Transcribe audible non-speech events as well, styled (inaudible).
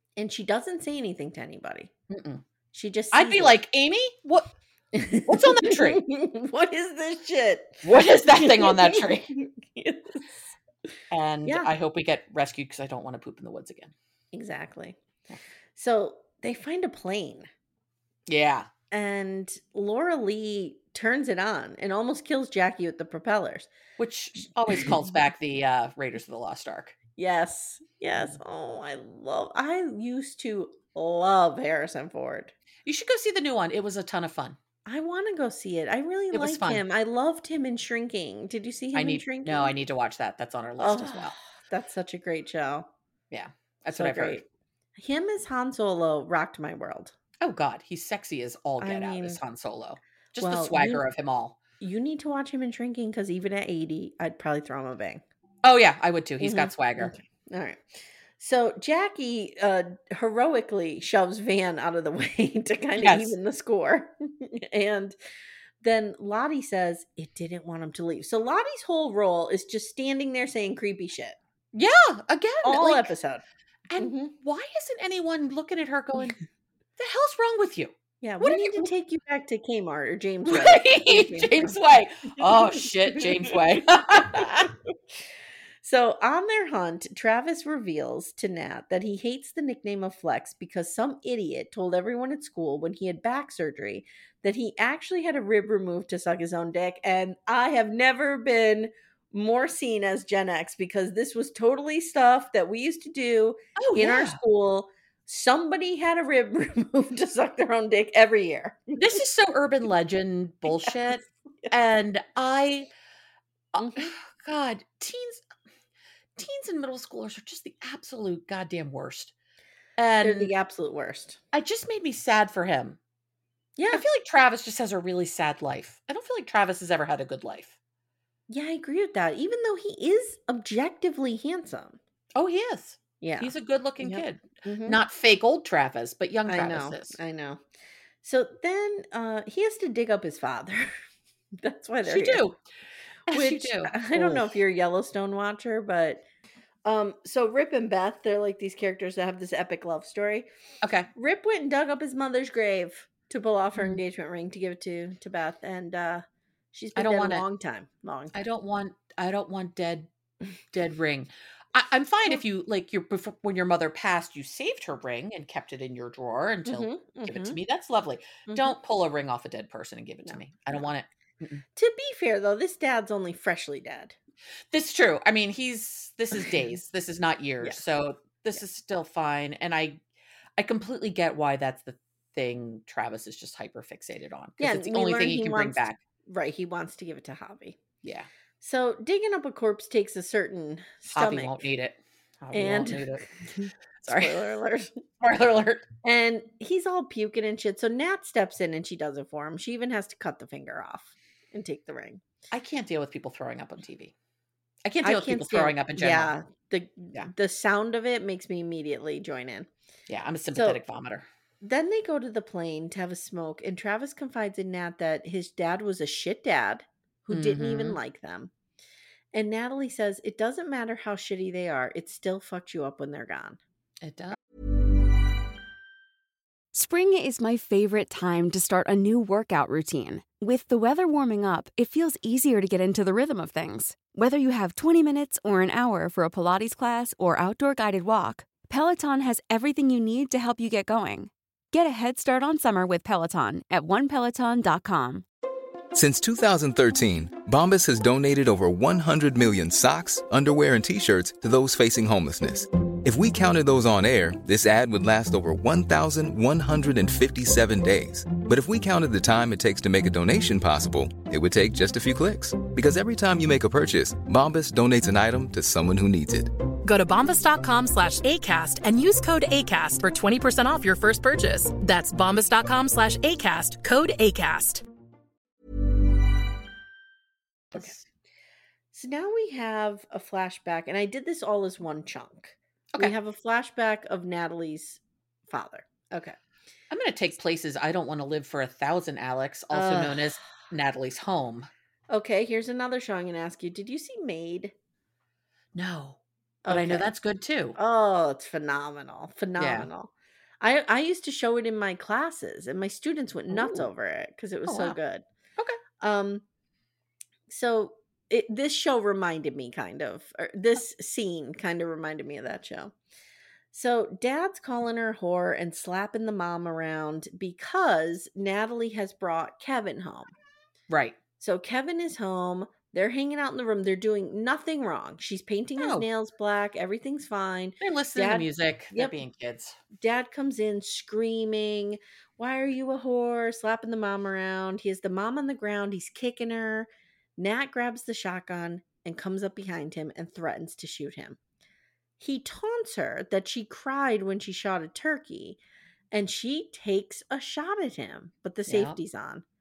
and she doesn't say anything to anybody. Mm-mm. She just I'd sees be it. like, Amy, what? What's on that tree? (laughs) what is this shit? What is that thing on (laughs) that tree? Yes. And Yeah. I hope we get rescued because I don't want to poop in the woods again. Exactly. Yeah. So they find a plane Yeah. and Laura Lee turns it on and almost kills Jackie with the propellers. Which always (laughs) calls back the uh, Raiders of the Lost Ark. Yes. Yes. Oh, I love I used to love Harrison Ford. You should go see the new one. It was a ton of fun. I want to go see it. I really It was like fun. him. I loved him in Shrinking. Did you see him I in need Shrinking? Oh, no. I need to watch that. That's on our list as well. That's such a great show. That's So what I've heard. great. Him as Han Solo rocked my world. Oh God, he's sexy as all I get out. mean, Is Han Solo just well, the you- swagger of him all? You need to watch him in Shrinking because even at 80, I'd probably throw him a bang. Oh yeah, I would too. He's Mhm. got swagger. Okay. All right. So Jackie uh, heroically shoves Van out of the (laughs) way to kind of Yes. even the score. (laughs) and then Lottie says it didn't want him to leave. So Lottie's whole role is just standing there saying creepy shit Yeah, again, all like- episode. And Mhm. why isn't anyone looking at her (laughs) going, "The hell's wrong with you?" Yeah, what we are need to you- take you back to Kmart or (laughs) James. Way. Right, James James Way. Way. (laughs) Oh shit, (laughs) James Way. Oh, So on their hunt, Travis reveals to Nat that he hates the nickname of Flex because some idiot told everyone at school when he had back surgery that he actually had a rib removed to suck his own dick. And I have never been more seen as Gen X because this was totally stuff that we used to do oh in our school. Somebody had a rib (laughs) removed to suck their own dick every year. this is so (laughs) urban legend bullshit. And I, uh, Mm-hmm. (sighs) God, teens, teens and middle schoolers are just the absolute goddamn worst. They're And the absolute worst. it just made me sad for him. Yeah. I feel like Travis just has a really sad life. I don't feel like Travis has ever had a good life. Yeah, I agree with that. Even though he is objectively handsome. Oh, he is. Yeah. He's a good looking Yep. kid. Mhm. Not fake old Travis, but young I Travis know. is. I know. So then uh he has to dig up his father. (laughs) That's why they're she here. (laughs) do. Yes, Which you do. (laughs) I don't know Ugh. if you're a Yellowstone watcher, but um so Rip and Beth, they're like these characters that have this epic love story. Okay. Rip went and dug up his mother's grave to pull off her Mhm. engagement ring to give it to to Beth and uh she's been I don't dead want a it. long time. Long I don't want. I don't want dead, (laughs) dead ring. I, I'm fine if you like your before, when your mother passed, you saved her ring and kept it in your drawer until Mhm, give it to mhm, me. That's lovely. mhm. Don't pull a ring off a dead person and give it No, to me. I don't no. want it. To be fair though, this dad's only freshly dead. This is true. I mean, he's this is days. this (laughs) is not years. Yeah. So this is still fine. And I, I completely get why that's the thing Travis is just hyper fixated on. Yeah, because it's the we only learn thing he he can bring wants to- back. Right, he wants to give it to Hobby. Yeah. So digging up a corpse takes a certain Hobby stomach. (laughs) won't need it. Hobby and won't need it. (laughs) (laughs) Sorry. spoiler alert. (laughs) Spoiler alert. And he's all puking and shit. So Nat steps in and she does it for him. She even has to cut the finger off and take the ring. I can't deal with people throwing up on TV. I can't deal with people throwing stand- up in general. Yeah, Yeah. The Yeah. the sound of it makes me immediately join in. I'm a sympathetic vomiter. Then they go to the plane to have a smoke, and Travis confides in Nat that his dad was a shit dad who didn't even Mhm. like them. And Natalie says, It doesn't matter how shitty they are, it still fucks you up when they're gone. It does. Spring is my favorite time to start a new workout routine. With the weather warming up, it feels easier to get into the rhythm of things. Whether you have 20 minutes or an hour for a Pilates class or outdoor guided walk, Peloton has everything you need to help you get going. Get a head start on summer with Peloton at onepeloton.com. Since 2013, Bombas has donated over 100 million socks, underwear, and t shirts to those facing homelessness. If we counted those on air, this ad would last over 1,157 days. But if we counted the time it takes to make a donation possible, it would take just a few clicks. Because every time you make a purchase, Bombas donates an item to someone who needs it. Go to bombas.com slash ACAST and use code ACAST for 20% off your first purchase. That's bombas.com slash ACAST, code ACAST. Okay. So now we have a flashback, and I did this all as one chunk. Okay. We have a flashback of Natalie's father. Okay. I'm going to take places I don't want to live for a thousand, Alex, also Ugh. known as Natalie's home. Okay, here's another show I'm going to ask you Did you see Maid? No, but I know Okay. that's good too. Oh, it's phenomenal. Phenomenal. I I used to show it in my classes and my students went nuts Ooh. over it because it was Oh, so wow. good. Okay. Um so it, this show reminded me kind of or Oh. this scene kind of reminded me of that show. So dad's calling her whore and slapping the mom around because Natalie has brought Kevin home. Right. So Kevin is home. They're hanging out in the room. They're doing nothing wrong. She's painting his No. nails black. Everything's fine They're listening Dad- to music. yep. They're being kids. dad comes in screaming, Why are you a whore? slapping the mom around. He has the mom on the ground. He's kicking her. Nat grabs the shotgun and comes up behind him and threatens to shoot him. He taunts her that she cried when she shot a turkey and she takes a shot at him, but the Yeah. safety's on.